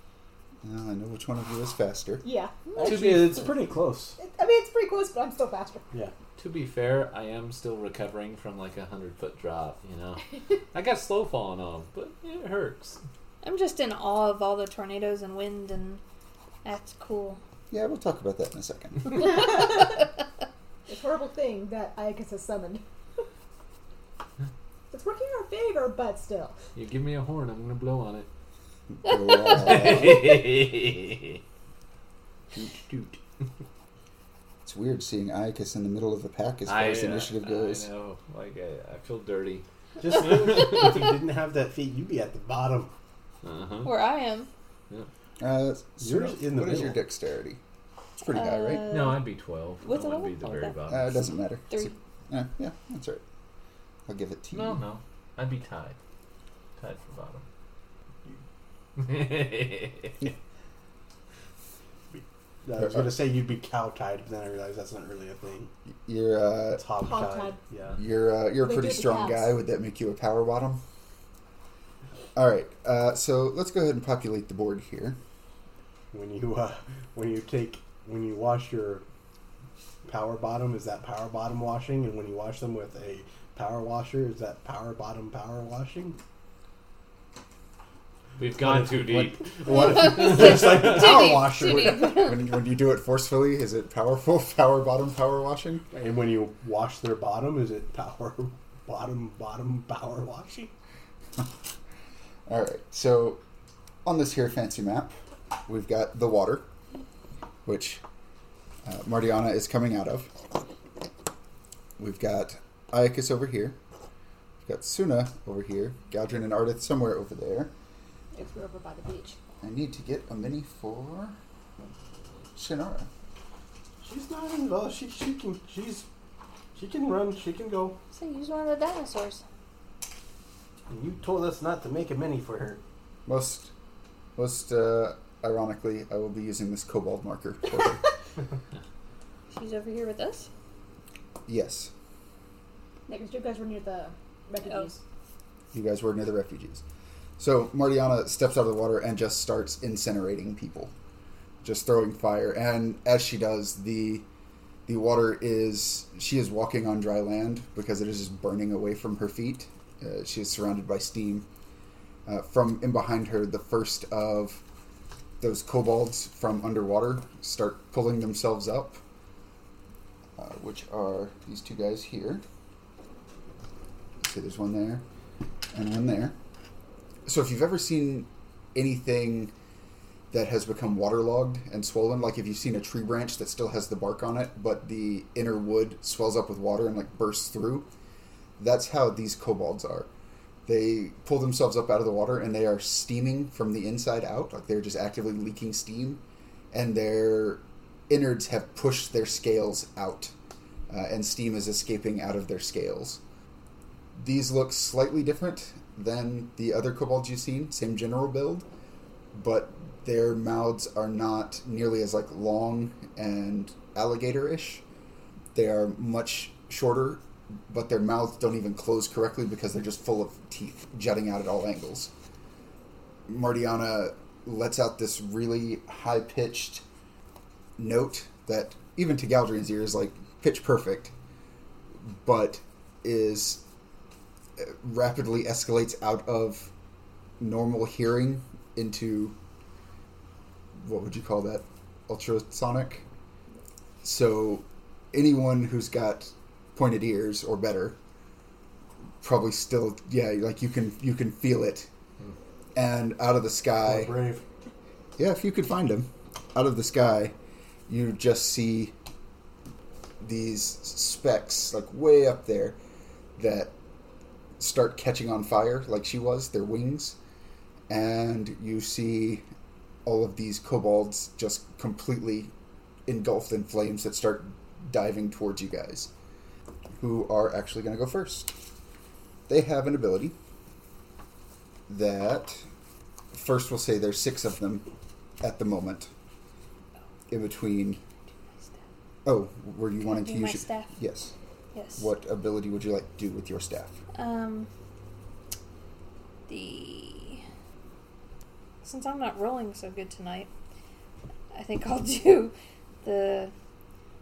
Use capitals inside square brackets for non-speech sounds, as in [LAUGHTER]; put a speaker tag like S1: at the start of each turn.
S1: Now I know which one of you is faster.
S2: Yeah.
S3: Actually, it's
S2: [LAUGHS]
S3: pretty close.
S2: It- I mean, it's pretty close, but I'm still faster.
S3: Yeah.
S4: To be fair, I am still recovering from like a 100 foot drop, you
S1: [LAUGHS]
S4: know. I got slow falling on, but it hurts.
S5: I'm just in awe of all the tornadoes and wind, and that's cool.
S1: Yeah, we'll talk about that in a second.
S4: [LAUGHS]
S2: This horrible thing that Iacus has
S3: [LAUGHS]
S2: summoned. it's working in our favor, but still.
S4: You give me a horn, I'm gonna blow
S1: [LAUGHS]
S4: [LAUGHS] on
S1: Wow.
S4: it. Doot, doot.
S1: it's weird seeing Iacus in the middle of the pack as far as
S4: uh,
S1: initiative goes.
S4: I know, like I, I feel dirty.
S3: Just think, if you didn't have that feat, you'd be at the bottom. Mm.
S4: Uh-huh.
S5: Where I am.
S1: Uh,
S3: Yours
S1: Suna,
S3: in the
S1: what is your
S3: middle.
S1: dexterity? It's pretty high, right?
S5: Uh,
S4: No, I'd be 12.
S5: what's
S4: I
S5: the
S4: would be
S5: level?
S4: the very
S5: Oh, okay.
S4: bottom.
S1: Uh, it doesn't matter. It's
S5: Three.
S1: a- uh, yeah, that's right. I'll give it to you.
S4: No, no. I'd be tied. Tied for bottom.
S3: I was going to say you'd be cow-tied, but then I realized that's not really a thing.
S1: You're uh,
S3: It's hog-tied.
S2: Hog-tied.
S3: Yeah.
S1: You're uh, you're a
S2: They
S1: pretty
S2: do the
S1: strong
S2: cows.
S1: guy. Would that make you a power bottom? All right. Uh, so let's go ahead and populate the board
S2: [LAUGHS]
S1: here.
S3: When you uh, when you take when you wash your power bottom, is that power bottom washing? And when you wash them with a power washer, is that power bottom power washing?
S4: [LAUGHS] We've gone too
S3: What-
S4: deep.
S3: What? it's
S5: [LAUGHS]
S3: like a power
S5: deep,
S3: washer.
S5: too
S1: [LAUGHS]
S5: deep.
S1: when, when you do it forcefully, is it powerful [LAUGHS] power bottom power washing?
S3: And when you wash their bottom, is it power bottom bottom power washing?
S1: All right. So on this here fancy map, we've got the water, which uh, Mardiana is coming out of. We've got Iacus over here. We've got Suna over here. Galdrin and Ardith somewhere over there.
S2: It's we're over by the beach.
S1: I need to get a mini for Shannara.
S3: She's not involved. She she can she's she can run. She can go.
S5: So use one of the dinosaurs.
S3: And you told us not to make a mini for her.
S1: Most, most uh, ironically, I will be using this cobalt
S2: [LAUGHS]
S1: marker. For her.
S5: She's over here with us.
S1: yes,
S2: Yeah, because you guys were near the refugees.
S1: you guys were near the refugees. So Martiana steps out of the water and just starts incinerating people, just throwing fire. And as she does, the the water is she is walking on dry land because it is just burning away from her feet. Uh, she is surrounded by steam. Uh, from in behind her, the first of those kobolds from underwater start pulling themselves up, uh, which are these two guys here. Let's see, there's one there and one there. So if you've ever seen anything that has become waterlogged and swollen. Like if you've seen a tree branch that still has the bark on it, but the inner wood swells up with water and like bursts through. That's how these kobolds are. They pull themselves up out of the water and they are steaming from the inside out. Like they're just actively leaking steam, and their innards have pushed their scales out, uh, and steam is escaping out of their scales. These look slightly different than the other kobolds you've seen. Same general build, but their mouths are not nearly as like long and alligator-ish. They are much shorter, but their mouths don't even close correctly because they're just full of teeth jutting out at all angles. Mardiana lets out this really high-pitched note that even to Galdrian's ears like pitch perfect, but is uh, rapidly escalates out of normal hearing into what would you call that? Ultrasonic. So anyone who's got pointed ears or better probably still yeah, like you can you can feel it. And out of the
S3: We're
S1: sky
S3: brave.
S1: Yeah, if you could find them. Out of the sky, you just see these specks like way up there that start catching on fire like she was, their wings. And you see all of these kobolds just completely engulfed in flames that start diving towards you guys, who are actually going to go first. They have an ability that, first, we'll say there's six of them at the moment. In between. Oh, were you wanting to
S5: do
S1: use
S5: my
S1: your-
S5: staff?
S1: Yes.
S5: Yes.
S1: What ability would you like to do with your staff?
S5: Um. The. Since I'm not rolling so good tonight, I think [LAUGHS] I'll do the.